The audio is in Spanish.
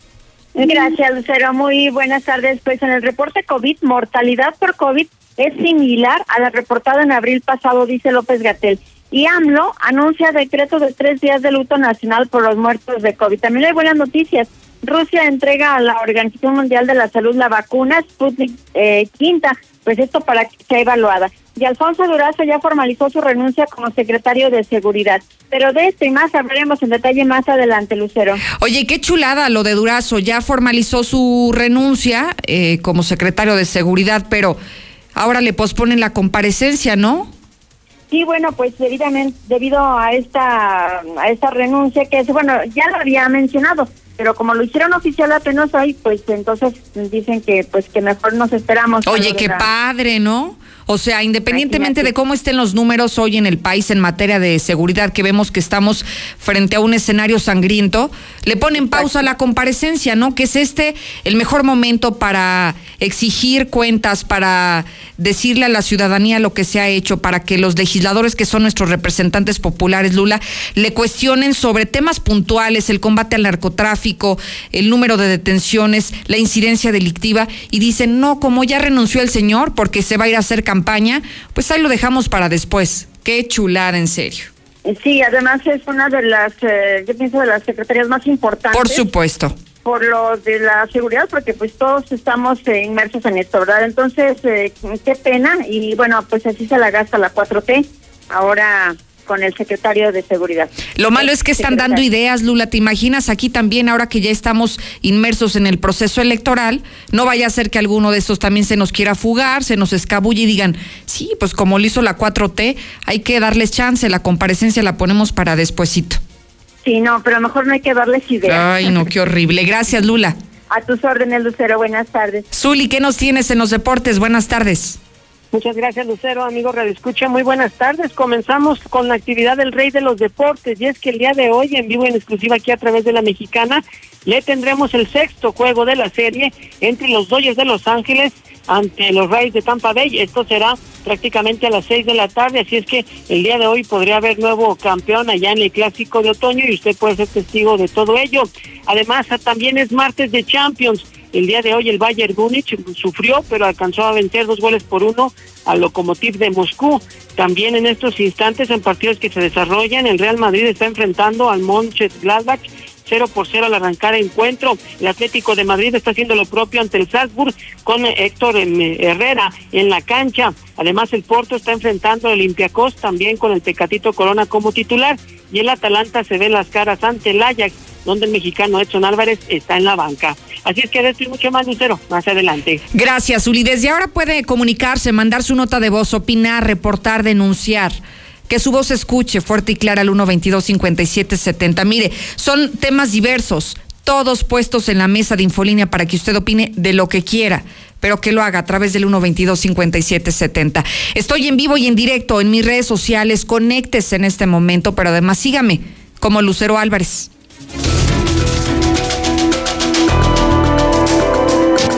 Gracias, Lucero. Muy buenas tardes. Pues en el reporte COVID, mortalidad por COVID es similar a la reportada en abril pasado, dice López Gatel. Y AMLO anuncia decreto de tres días de luto nacional por los muertos de COVID. También hay buenas noticias. Rusia entrega a la Organización Mundial de la Salud la vacuna Sputnik eh, quinta, pues esto para que sea evaluada y Alfonso Durazo ya formalizó su renuncia como secretario de Seguridad. Pero de esto y más hablaremos en detalle más adelante, Lucero. Oye, qué chulada lo de Durazo. Ya formalizó su renuncia eh, como secretario de Seguridad, pero ahora le posponen la comparecencia, ¿no? Sí, bueno, pues debidamente, debido a esta, a esta renuncia que es, bueno, ya lo había mencionado, pero como lo hicieron oficial apenas hoy, pues entonces dicen que pues que mejor nos esperamos. Oye, qué padre, ¿no? O sea, independientemente de cómo estén los números hoy en el país en materia de seguridad, que vemos que estamos frente a un escenario sangriento, le ponen pausa a la comparecencia, ¿no? Que es este el mejor momento para exigir cuentas, para decirle a la ciudadanía lo que se ha hecho, para que los legisladores que son nuestros representantes populares, Lula, le cuestionen sobre temas puntuales, el combate al narcotráfico, el número de detenciones, la incidencia delictiva, y dicen, no, como ya renunció el señor, porque se va a ir a hacer campaña, pues ahí lo dejamos para después. Qué chulada, en serio. Sí, además es una de las, eh, yo pienso, de las secretarías más importantes. Por supuesto. Por lo de la seguridad, porque pues todos estamos eh, inmersos en esto, ¿verdad? Entonces, eh, qué pena, y bueno, pues así se la gasta la 4T. Ahora con el secretario de Seguridad. Lo malo es que están dando ideas, Lula. ¿Te imaginas aquí también, ahora que ya estamos inmersos en el proceso electoral, no vaya a ser que alguno de estos también se nos quiera fugar, se nos escabulle y digan, sí, pues como lo hizo la 4T, hay que darles chance, la comparecencia la ponemos para despuesito. Sí, no, pero mejor no hay que darles ideas. Ay, no, qué horrible. Gracias, Lula. A tus órdenes, Lucero. Buenas tardes. Zuli, ¿qué nos tienes en los deportes? Buenas tardes. Muchas gracias, Lucero, amigo Radio Escucha. Muy buenas tardes. Comenzamos con la actividad del Rey de los Deportes. Y es que el día de hoy, en vivo en exclusiva aquí a través de la Mexicana, le tendremos el sexto juego de la serie entre los Dodgers de Los Ángeles ante los Rays de Tampa Bay. Esto será prácticamente a las seis de la tarde, así es que el día de hoy podría haber nuevo campeón allá en el Clásico de Otoño y usted puede ser testigo de todo ello. Además, también es martes de Champions. El día de hoy el Bayern Múnich sufrió, pero alcanzó a vencer dos goles por uno al Lokomotiv de Moscú. También en estos instantes, en partidos que se desarrollan, el Real Madrid está enfrentando al Mönchengladbach 0 por 0 al arrancar el encuentro. El Atlético de Madrid está haciendo lo propio ante el Salzburg con Héctor Herrera en la cancha. Además, el Porto está enfrentando al Olympiacos también con el Tecatito Corona como titular. Y el Atalanta se ve las caras ante el Ajax, donde el mexicano Edson Álvarez está en la banca. Así es que de esto y mucho más, Lucero, más adelante. Gracias, Uli. Desde ahora puede comunicarse, mandar su nota de voz, opinar, reportar, denunciar que su voz escuche fuerte y clara al 122-5770. Mire, son temas diversos, todos puestos en la mesa de Infolínea para que usted opine de lo que quiera pero que lo haga a través del 122-5770. Estoy en vivo y en directo en mis redes sociales. Conéctese en este momento, pero además sígame como Lucero Álvarez.